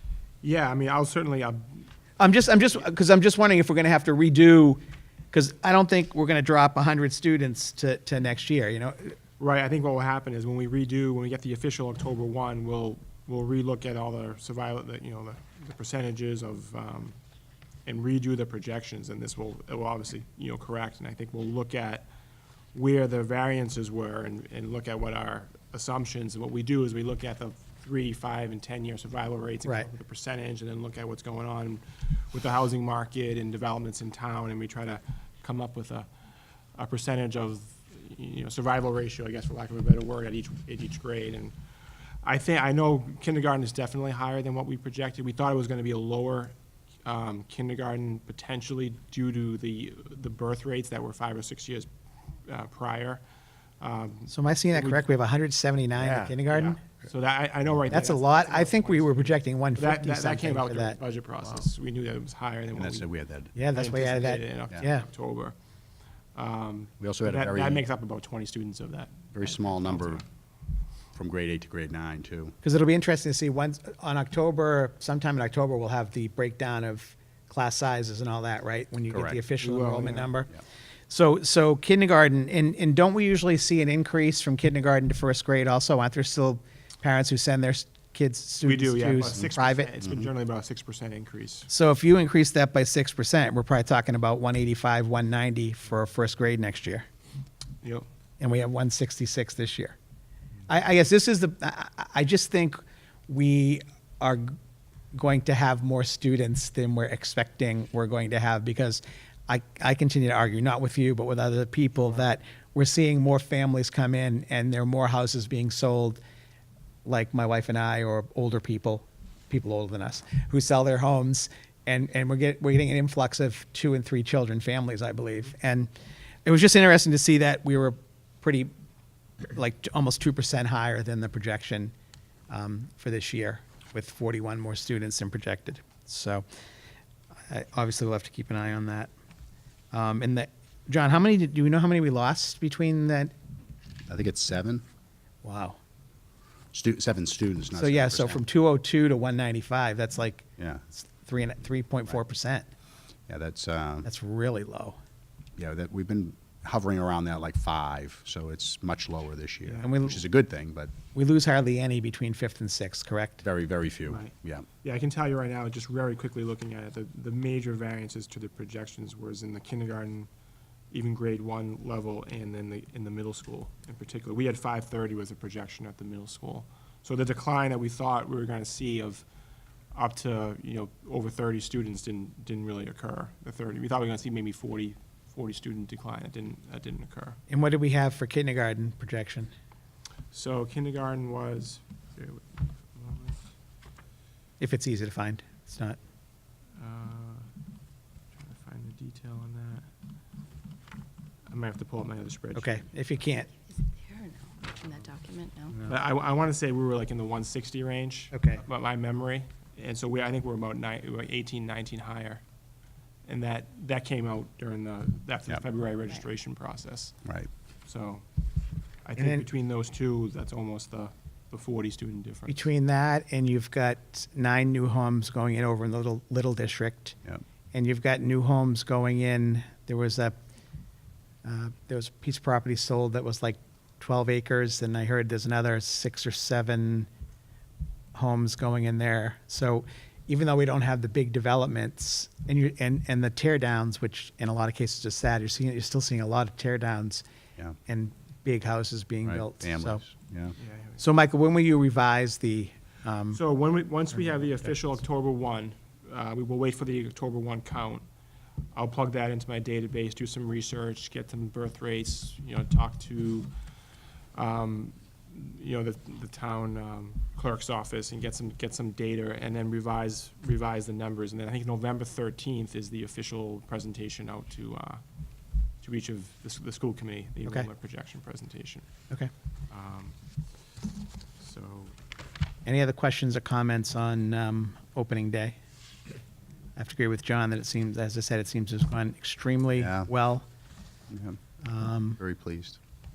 Yeah, I mean, I'll certainly, uh, I'll- I'm just, I'm just, because I'm just wondering if we're going to have to redo, because I don't think we're going to drop 100 students to, to next year, you know? right, I think what will happen is when we redo, when we get the official October 1, we'll, we'll relook at all the survival, the, you know, the- the percentages of, um, and redo the projections, and this will, it will obviously, you know, correct, and I think we'll look at where the variances were and, and look at what our assumptions, and what we do is we look at the three, five, and 10-year survival rates. and come Right. up with a percentage and then look at what's going on with the housing market and developments in town, and we try to come up with a, a percentage of, you know, survival ratio, I guess, for lack of a better word, at each, at each grade. And I think, I know kindergarten is definitely higher than what we projected. We thought it was gonna be a lower um, kindergarten potentially due to the, the birth rates that were five or six years uh, prior. Um, So am I seeing that correct? We have 179 in kindergarten? Yeah. So that, I, I know right there. That's a lot. I think we were projecting That, 150 that, that something came out for during the that. budget process. We knew that it was higher than And what that's, we. we had that. Yeah, that's way out of that. anticipated in Oc- Yeah. October. We also had a That- That very, makes up about twenty students of that. very small number from grade eight to grade nine, too. Because it'll be interesting to see once, on October, sometime in October, we'll have the breakdown of class sizes and all that, right? When you get Correct. the official We will, enrollment yeah. number. Yeah. So, so kindergarten, and, and don't we usually see an increase from kindergarten to first grade also? Aren't there still parents who send their s- kids, We students do, yeah, to about s- six private? Mm-hmm. It's been generally about a six percent increase. So if you increase that by six percent, we're probably talking about one eighty-five, one ninety for first grade next year, Yep. and we have one sixty-six this year. I, I guess this is the. I, I- I just think we are g- going to have more students than we're expecting we're going to have because I, I continue to argue, not with you, but with other people, that we're seeing more families come in and there are more houses being sold like my wife and I, or older people, people older than us, who sell their homes, and, and we're, get, we're getting an influx of two and three children families, I believe. And it was just interesting to see that we were pretty, like t- almost 2% higher than the projection um, for this year, with 41 more students than projected. So I, obviously, we'll have to keep an eye on that. Um, and the, John, how many, did- do we know how many we lost between that? I think it's seven, Wow. stu, seven students, not So yeah, so 7%. from 202 to 195, that's like Yeah. it's three and 3.4%. Yeah, that's, uh, That's really low. yeah, that, we've been hovering around that like five, so it's much lower this year, Yeah. And we- which is a good thing, but We lose hardly any between 5th and 6th, correct? very, very few, Right. yeah. Yeah, I can tell you right now, just very quickly looking at it, the, the major variances to the projections was in the kindergarten, even grade one level, and then the, in the middle school in particular. We had five thirty was a projection at the middle school. So the decline that we thought we were gonna see of up to, you know, over thirty students didn't, didn't really occur, the thirty. We thought we were gonna see maybe 40 40 student decline, that didn't, that didn't occur. And what did we have for kindergarten projection? So kindergarten was, bear with me for a moment. If it's easy to find, it's not. Uh, Trying to find the detail on that. I might have to pull up my other spreadsheet. Okay, if you can't, Is it there or no, in that document, no? But I, I want to say we were like in the one sixty range. Okay. By my memory, and so we, I think we're about nine, we were eighteen, nineteen higher. And that, that came out during the, after the Yep. February registration process. Right. So I then- think between those two, that's almost the, the forty student difference. between that and you've got nine new homes going in over in the little, little district. Yep. And you've got new homes going in, there was a, uh, there was a piece of property sold that was like 12 acres, and I heard there's another six or seven homes going in there. So even though we don't have the big developments and you, and, and the tear downs, which in a lot of cases is sad, you're seeing, you're still seeing a lot of tear downs Yeah. and big houses being Right, built. So- Families, yeah. Yeah, yeah, yeah. So Michael, when will you revise the, um, So when we, once we have the official October one, uh, we will wait for the October one count. I'll plug that into my database, do some research, get some birth rates, you know, talk to, um, you know, the, the town um, clerk's office and get some, get some data and then revise, revise the numbers. And then I think November thirteenth is the official presentation out to, uh, to each of the, s- the school committee, the Okay. enrollment projection presentation. okay. Um, So, Any other questions or comments on um, opening day? I have to agree with John that it seems, as I said, it seems to have gone extremely Yeah. well. Mm-hmm. yeah. Very pleased.